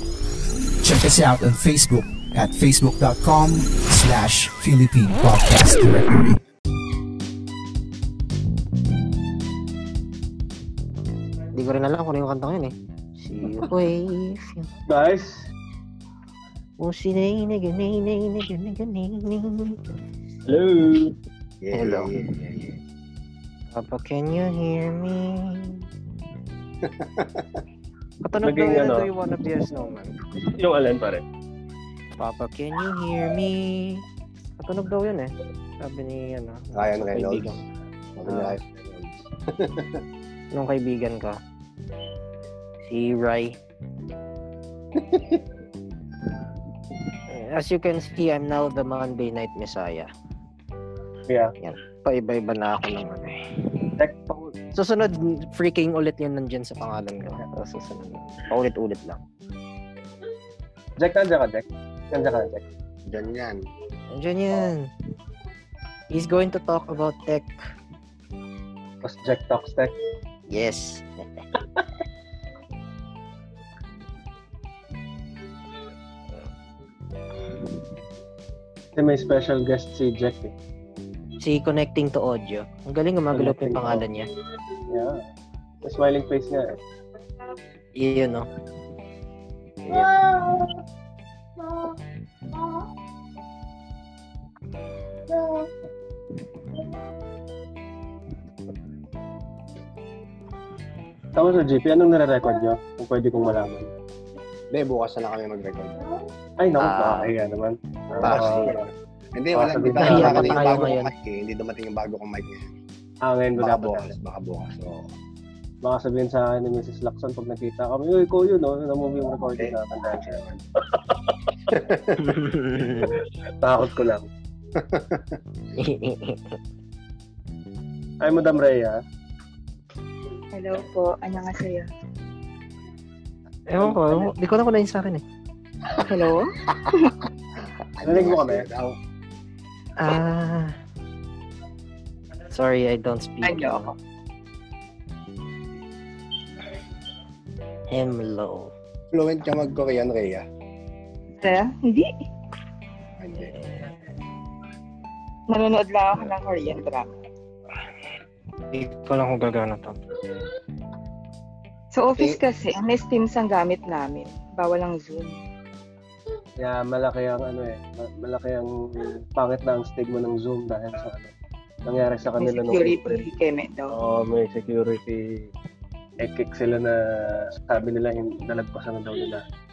Check us out on Facebook at facebook.com slash Philippine Podcast Directory. Hindi ko rin alam kung ano yung kantang yun eh. Si Wave. Guys, Oh, si Nay, Nay, Nay, Nay, Nay, Nay, Nay, Nay. hello. Yeah, Hello. yeah, yeah, yeah. Papa, can you hear me? Katunog na Maging yun, ano? do you wanna be a snowman? Yung alin pare. Papa, can you hear me? Katunog daw yun eh. Sabi ni, ano, Ryan sa Reynolds. kaibigan- Sabi ni Ryan Reynolds. Nung kaibigan ko. Si Rai. Eh, As you can see, I'm now the Monday Night Messiah. Yeah. Paiba-iba na ako ng ano eh. Tech Susunod, freaking ulit yun nandiyan sa pangalan ko. So, susunod. Paulit-ulit lang. Jack, nandiyan ka, Jack. Nandiyan ka, Jack. Diyan yan. Nandiyan yan. He's going to talk about tech. Tapos Jack talks tech. Yes. Kasi may special guest si Jack eh. Si Connecting to Audio. Ang galing gumagalaw pa Connecting yung to- pangalan niya. Yeah. May smiling face niya eh. Yun, no? Tama sa GP, anong nare-record niyo? Kung pwede kong malaman. Hindi, bukas na lang kami mag-record. Ay, naku, Ah. uh, ayan naman. Bukas Ah. na. Hindi, wala. Hindi Baka tayo sabihin- nakarating Nahiya pa yung bago tayo kong ngayon. mic eh. Hindi dumating yung bago kong mic ngayon. Ah, ngayon ba Baka dapat? bukas. Baka bukas. Oo. Baka sabihin sa akin ni Mrs. Lacson pag nakita kami, Uy, ko yun, no? Ano mo yung recording Okay. natin dati?" Yun. Takot ko lang. Ay, Madam Rhea. Hello po. Ano nga sa'yo? Ewan ko. ewan- Di ko na kunain sa akin eh. Hello? Narinig mo kami? Ako. Ah. Sorry, I don't speak. Ano? Hemlo. Fluent ka mag-Korean, Rhea. Tara? Hindi. Hindi. Nanonood lang ako ng Korean drama. Hindi ko lang kung gagana to. Sa office kasi, MS Teams ang gamit namin. Bawal ang Zoom. Yeah, malaki ang ano eh. ma- Malaki ang eh, pangit na ang stigma ng Zoom dahil sa ano. Nangyari sa May kanila nung April. security keme daw. Oo, may security. Ekik sila na sabi nila yung nalagpasan na daw nila.